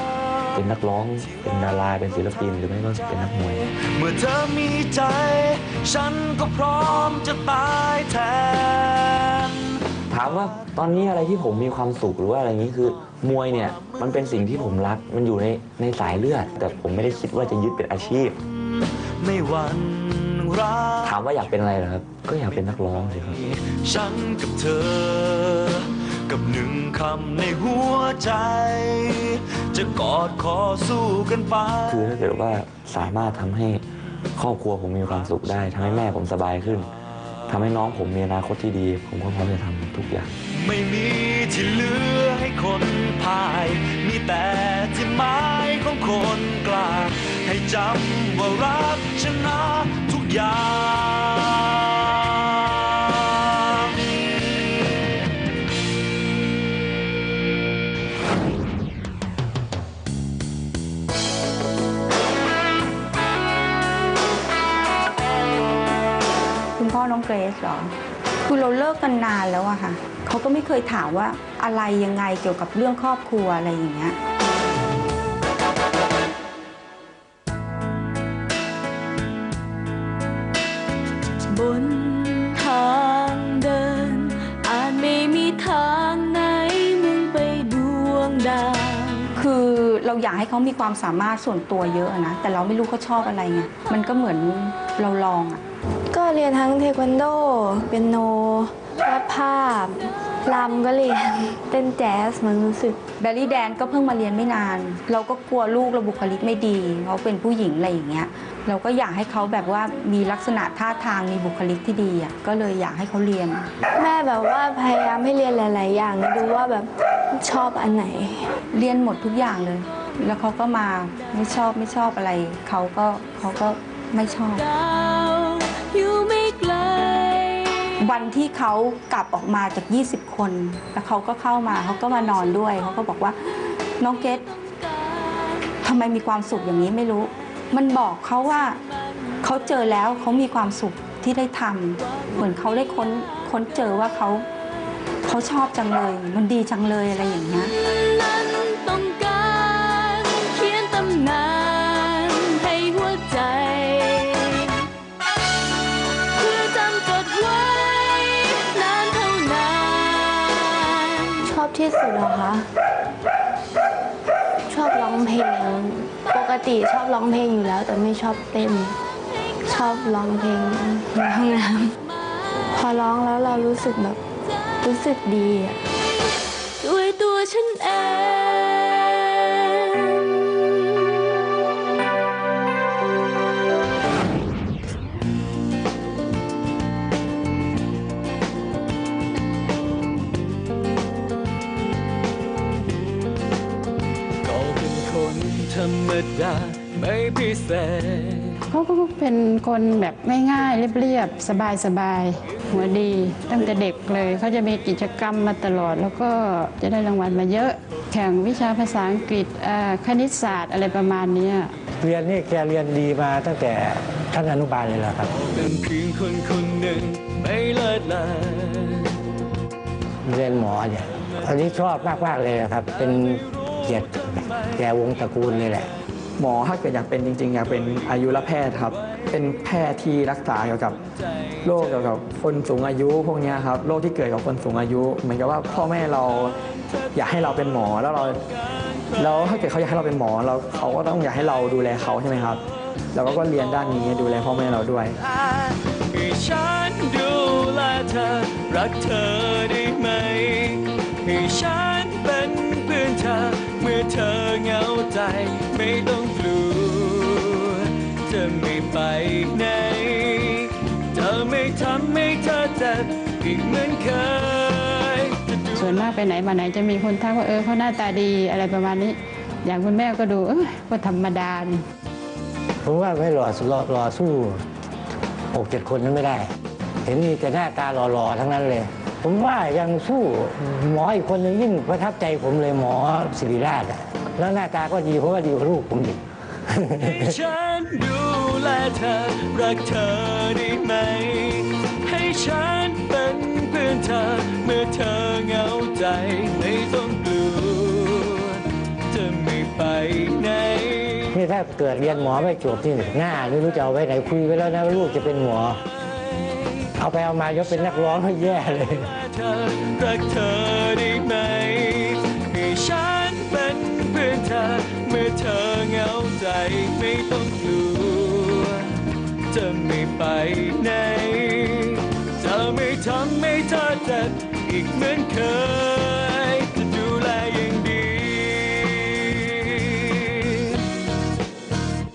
เป็นนักร้องเป็นดาราเป็นศิลปินหรือไม่ก็เป็นนักมวย เมื่อเธอมีใจ ฉันก็พร้อมจะตายแทนถามว่าตอนนี้อะไรที่ผมมีความสุขหรือว่าอะไรอย่างนี้คือ มวยเนี่ยมันเป็นสิ่งที่ผมรักมันอยู่ในในสายเลือด แต่ผมไม่ได้คิดว่าจะยึดเป็นอาชีพ ไม่หวัน รักถามว่าอยากเป็นอะไรเหรอครับ ก็อยากเป็นนักร้องสิครับ ฉันกับเธอ กับหนึ่งคำในหัวใจ จะกอดคอสู้กันไป คือถ้าเกิดว่าสามารถทำให้ครอบครัวผมมีความสุขได้ทำให้แม่ผมสบายขึ้นทำให้น้องผมมีอนาคตที่ดี ผมก็พร้อมจะทำทุกอย่าง ไม่มีที่เหลือให้คนพาย มีแต่ที่หมายของคนกล้าให้จำว่ารักชน รซเหรอ คือเราเลิกกันนานแล้วอะค่ะ เขาก็ไม่เคยถามว่าอะไรยังไงเกี่ยวกับเรื่องครอบครัวอะไรอย่างเงี้ยบนทางเดิน อาจไม่มีทางไหนมุ่งไปดวงดาวคือเราอยากให้เขามีความสามารถส่วนตัวเยอะอะนะ แต่เราไม่รู้เขาชอบอะไรไงมันก็เหมือนเราลองอะ ก็เรียนทั้งเทควันโด เปียโนวาดภาพรำก็เรียน เต้นแจ๊สมันรู้สึกแบลลี่แดนก็เพิ่งมาเรียนไม่นาน เราก็กลัวลูกเราบุคลิกไม่ดีเขาเป็นผู้หญิงอะไรอย่างเงี้ย เราก็อยากให้เขาแบบว่ามีลักษณะท่าทางมีบุคลิกที่ดีอะก็เลยอยากให้เขาเรียน แม่แบบว่าพยายามให้เรียนหลาย ๆ อย่างดูว่าแบบชอบอันไหน เรียนหมดทุกอย่างเลย แล้วเขาก็มาไม่ชอบไม่ชอบอะไรเขาก็เขาก็ไม่ชอบ วันที่เขากลับออกมาจาก 20 คน แล้วเขาก็เข้ามาเขาก็มานอนด้วยเขาก็บอกว่าน้องเกดทำไมมีความสุขอย่างนี้ไม่รู้ มันบอกเขาว่าเขาเจอแล้วเขามีความสุขที่ได้ทำเหมือนเขาได้ค้นค้นเจอว่าเขาเขาชอบจังเลย มันดีจังเลยอะไรอย่างเงี้ย ที่สุดเหรอคะชอบร้องเพลง ปกติชอบร้องเพลงอยู่แล้ว แต่ไม่ชอบเต้น ชอบร้องเพลงในห้องน้ำพอร้องแล้วเรารู้สึกแบบรู้สึกดีอะด้วยตัวฉันเอง เศษเขาก็เป็นคนแบบง่ายๆเรียบๆสบายๆหัวดี ตั้งแต่เด็กเลยเขาจะมีกิจกรรมมาตลอด แล้วก็จะได้รางวัลมาเยอะ แข่งวิชาภาษาอังกฤษอ่าคณิตศาสตร์อะไรประมาณเนี้ยเรียนนี่แกเรียนดีมาตั้งแต่ชั้นอนุบาลเลยแหละครับเป็นเพียงคนคนหนึ่งไม่เลิศลาเรียนหมอเนี่ยอันนี้ชอบมากๆเลยครับ เป็นเกียรติแก่วงตระกูลเลยแหละ หมอถ้าเกิดอยากเป็นจริงๆ อยากเป็นอายุรแพทย์ครับ เป็นแพทย์ที่รักษาเกี่ยวกับโรคเกี่ยวกับคนสูงอายุพวกนี้ครับโรคที่เกิดกับคนสูงอายุ เหมือนกับว่าพ่อแม่เราอยากให้เราเป็นหมอแล้วเราแล้วถ้าเกิดเขาอยากให้เราเป็นหมอเราเขาก็ต้องอยากให้เราดูแลเขาใช่ไหมครับเราก็เรียนด้านนี้ดูแลพ่อแม่เราด้วยให้ฉันดูแลเธอรักเธอได้ไหมให้ฉันเป็นเพื่อนเธอ เมื่อเธอเหงาใจไม่ต้องกลัวจะไม่ไปไหนจะไม่ทำให้เธอเจ็บอีกเหมือนเคยส่วนมากไปไหนมาไหนจะมีคนทักว่าเออเขาหน้าตาดีอะไรประมาณนี้ อย่างคุณแม่ก็ดูเออก็ธรรมดานี่ผมว่าไม่หล่อรอรอสู้หกเจ็ดคนนั้นไม่ได้ เห็นมีแต่หน้าตาหล่อๆทั้งนั้นเลย ผมว่ายังสู้หมออีกคนหนึ่งยิ่งประทับใจผมเลยหมอศิริราชอะแล้วหน้าตาก็ดีเพราะว่าดีกว่าลูกผมอีกให้ฉันดูแลเธอรักเธอได้ไหม ให้ฉันเป็นเพื่อนเธอเมื่อเธอเหงาใจไม่ต้องกลัวจะไม่ไปไหนนี่ถ้าเกิดเรียนหมอไม่จบที่หน้าไม่รู้จะเอาไว้ไหนคุยไว้แล้วนะว่าลูกจะเป็นหมอ เอาไปเอามายกเป็นนักร้องให้แย่เลยเธอรักเธอได้ไหมให้ฉันเป็นเพื่อนเธอ เมื่อเธอเหงาใจไม่ต้องกลัว จะไม่ไปไหน จะไม่ทำให้เธอเจ็บอีกเหมือนเคย จะดูแลอย่างดี